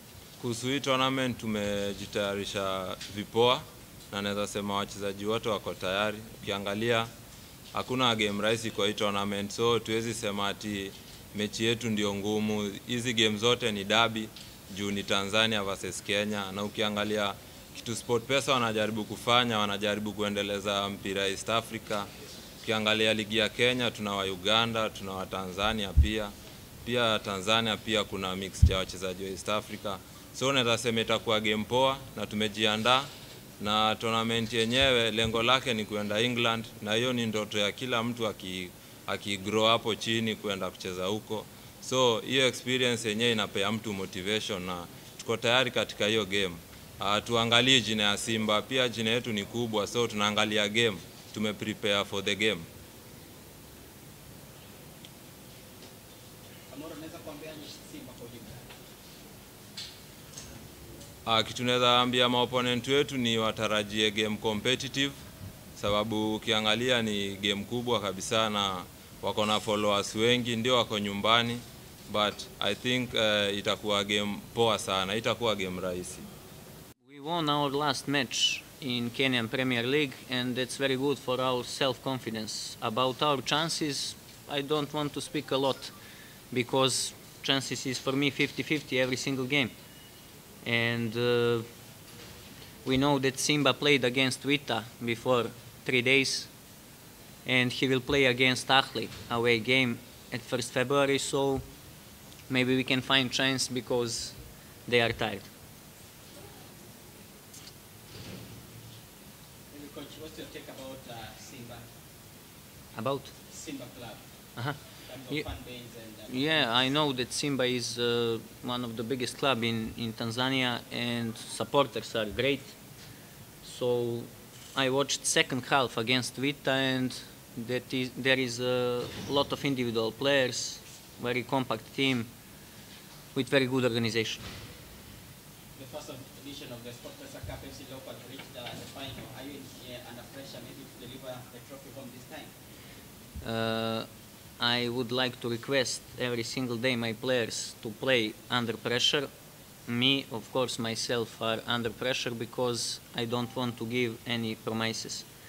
Kuhusu hii tournament tumejitayarisha vipoa na naweza sema wachezaji wote wako tayari. Ukiangalia hakuna game rahisi kwa hii tournament, so tuwezi sema ati mechi yetu ndio ngumu. Hizi game zote ni dabi juu ni Tanzania versus Kenya, na ukiangalia kitu SportPesa wanajaribu kufanya, wanajaribu kuendeleza mpira East Africa. Ukiangalia ligi ya Kenya tuna wa Uganda, tuna wa Tanzania pia. Pia Tanzania pia kuna mix ya wachezaji wa East Africa, so naweza sema itakuwa game poa na tumejiandaa. Na tournament yenyewe lengo lake ni kuenda England, na hiyo ni ndoto ya kila mtu aki, aki grow hapo chini kuenda kucheza huko. So hiyo experience yenyewe inapea mtu motivation na tuko tayari katika hiyo game. Uh, tuangalie jina ya Simba, pia jina yetu ni kubwa, so tunaangalia game, tume prepare for the game. Ah, kitu naweza ambia maopponent wetu ni watarajie game competitive, sababu ukiangalia ni game kubwa kabisa na wako na followers wengi, ndio wako nyumbani, but I think uh, itakuwa game poa sana, itakuwa game rahisi. We won our last match in Kenyan Premier League, and that's very good for our self-confidence. About our chances, I don't want to speak a lot because chances is for me 50-50 every single game. And uh, we know that Simba played against Vita before three days, and he will play against Ahli away game at 1st February. So maybe we can find chance because they are tired. Coach, what's your take about uh, Simba About Simba Club? Uh-huh. In terms of Yeah. uh, Yeah, I know that Simba is uh, one of the biggest club in, in Tanzania and supporters are great. So I watched second half against Vita and that is, there is a lot of individual players, very compact team with very good organization. Edition of the the final. Are you in, under pressure maybe to deliver the trophy home this time? Uh, I would like to request every single day my players to play under pressure. Me, of course, myself are under pressure because I don't want to give any promises.